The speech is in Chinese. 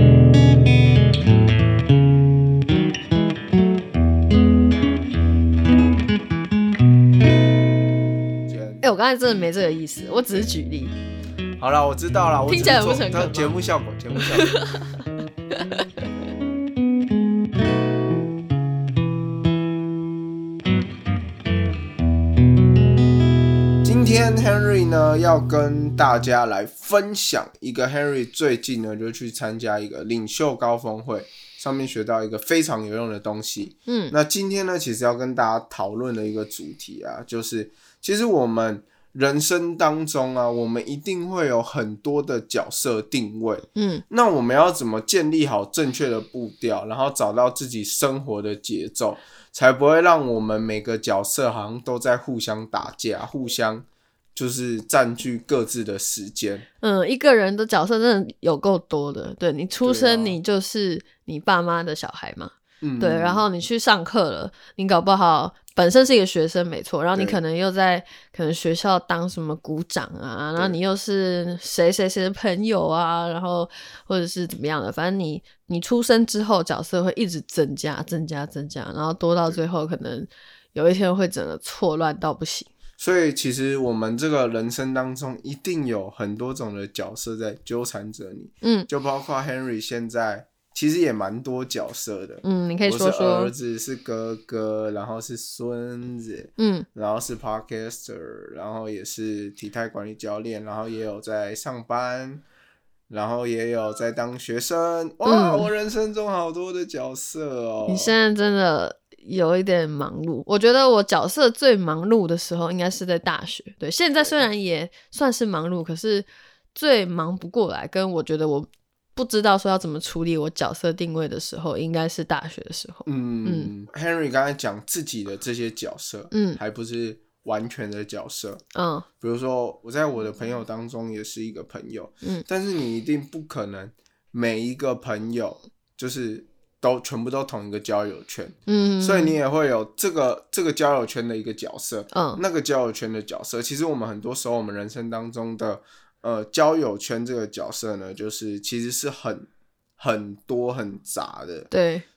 哎、我刚才真的没这个意思，我只是举例。好了，我知道了，我听只起来是很不做诚恳当吗节目效果，节目效果。今天 Henry 呢要跟大家来分享一个 Henry 最近呢就去参加一个领袖高峰会，上面学到一个非常有用的东西。嗯那今天呢，其实要跟大家讨论的一个主题啊，就是其实我们人生当中啊，我们一定会有很多的角色定位。嗯那我们要怎么建立好正确的步调，然后找到自己生活的节奏，才不会让我们每个角色好像都在互相打架，互相就是占据各自的时间。嗯，一个人的角色真的有够多的。对你出对啊生，你就是你爸妈的小孩嘛。嗯，对，然后你去上课了，你搞不好本身是一个学生没错，然后你对可能又在可能学校当什么鼓掌啊，然后对你又是谁谁谁的朋友啊，然后或者是怎么样的，反正你你出生之后角色会一直增加、增加、增加，然后多到最后可能有一天会整个错乱到不行。所以其实我们这个人生当中，一定有很多种的角色在纠缠着你。嗯就包括 Henry 现在其实也蛮多角色的。嗯，你可以我说是儿说，子，是哥哥，然后是孙子，嗯然后是 podcaster，然后也是体态管理教练，然后也有在上班，然后也有在当学生。哇，嗯我人生中好多的角色哦。你现在真的有一点忙碌。我觉得我角色最忙碌的时候应该是在大学。对，现在虽然也算是忙碌，可是最忙不过来，跟我觉得我不知道说要怎么处理我角色定位的时候，应该是大学的时候。嗯，Henry 刚才讲自己的这些角色，嗯还不是完全的角色。嗯比如说，我在我的朋友当中也是一个朋友，嗯但是你一定不可能每一个朋友就是都全部都同一个交友圈，嗯，所以你也会有这个这个交友圈的一个角色，嗯那个交友圈的角色。其实我们很多时候，我们人生当中的呃交友圈这个角色呢，就是其实是很很多很杂的，对